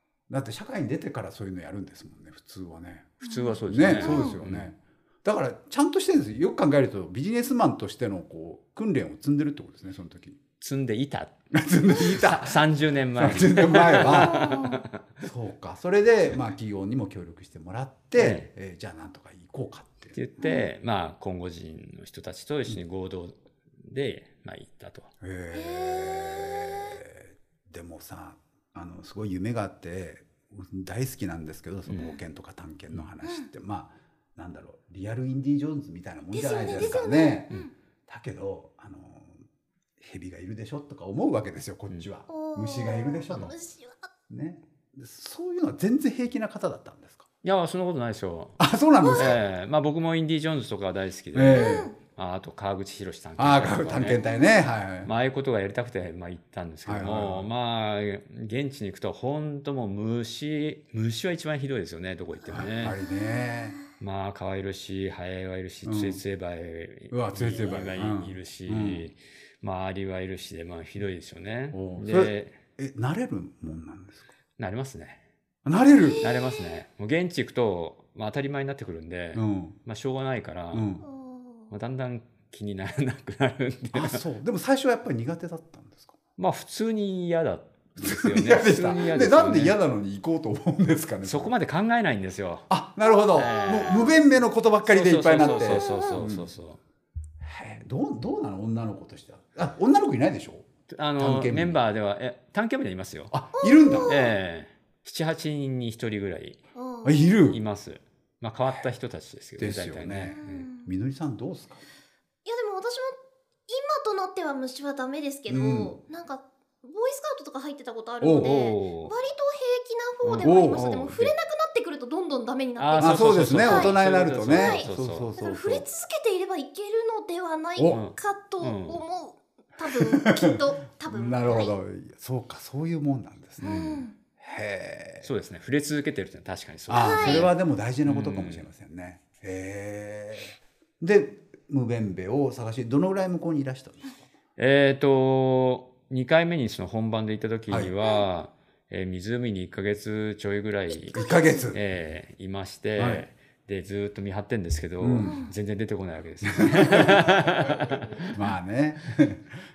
だって社会に出てからそういうのやるんですもんね普通はね普通はそうですね。ね、そうですよね。だからちゃんとしてるんですよ。よく考えるとビジネスマンとしてのこう訓練を積んでるってことですね。その時。積んでいた。積んでいた。 30 年前に。 30年前 は。そうか。それでまあ企業にも協力してもらって、ええーじゃあなんとか行こうかっってていう。言って、まあ、今後人の人たちと一緒に合同で、まあ、行ったと。へーでもさ、あのすごい夢があって大好きなんですけど、その冒険とか探検の話って、まあ。なんだろうリアルインディ・ジョーンズみたいなも んじゃないですかですよねうんだけどあの蛇がいるでしょとか思うわけですよこっちは、おー虫がいるでしょと、虫はねでそういうのは全然平気な方だったんですかいや、そんなことないですよ。あそうなんですか、ええまあ、僕もインディ・ジョーンズとかは大好きで、ええああと川口博さんああ探検隊ねはいはい、まあ、ああいうことがやりたくて、まあ、行ったんですけども、まあ、現地に行くと、本当もう虫、虫は一番ひどいですよね、どこ行ってもやっね。ぱりねまあ、川いるし、ハエはいるし、うんツエツエバエうわツエツエバエがいいるし、うんうんまあ、アリはいるしで、まあ、ひどいですよねお。うそれで、え慣れるもんなんですかなりますね。慣れる、なれますね。もう現地行くと、まあ、当たり前になってくるんで、うんまあ、しょうがないから、うんおーまあ、だんだん気にならなくなるんで、あそうでも最初はやっぱり苦手だったんですかまあ、普通に嫌だですよね。嫌でした普通で,、に嫌すよねなんで嫌なのに行こうと思うんですかねそこまで考えないんですよ。あなるほど、ええもう無弁明のことばっかりでいっぱいになってそうそうそうそうそうそう。へえどうどうなの女の子としてはあ女の子いないでしょあ探の検部メンバーではえ探検部でいますよ。あいるんだええ七八人に一人ぐらいあおーいいるます。まあ変わった人たちですけど、ですよね大体うんみのりさんどうですかいやでも私も今となっては虫はダメですけど、うなんかボーイスカウトとか入ってたことあるので割とおう平気な方ではありましおたうでも触れなくなってくるとどんどんダメになっていあくあそうですねそう大人そうそうになるとはねいそうそうそうだから触それう続けていればいけるのではないおかと思う多分きっと多分なるほはいどそうかそういうもんなんですうねんへえそうですね。触れ続けてるってのは確かにそうですねあはいそれはでも大事なことかもしれませんねへえで無弁明を探しどのぐらい向こうにいらしたんですかえー、と2回目にその本番で行った時には、えー湖に1ヶ月ちょいぐらい、 1ヶ月えーいまして、はいでずーっと見張ってんですけど、 うん全然出てこないわけですよ、まあね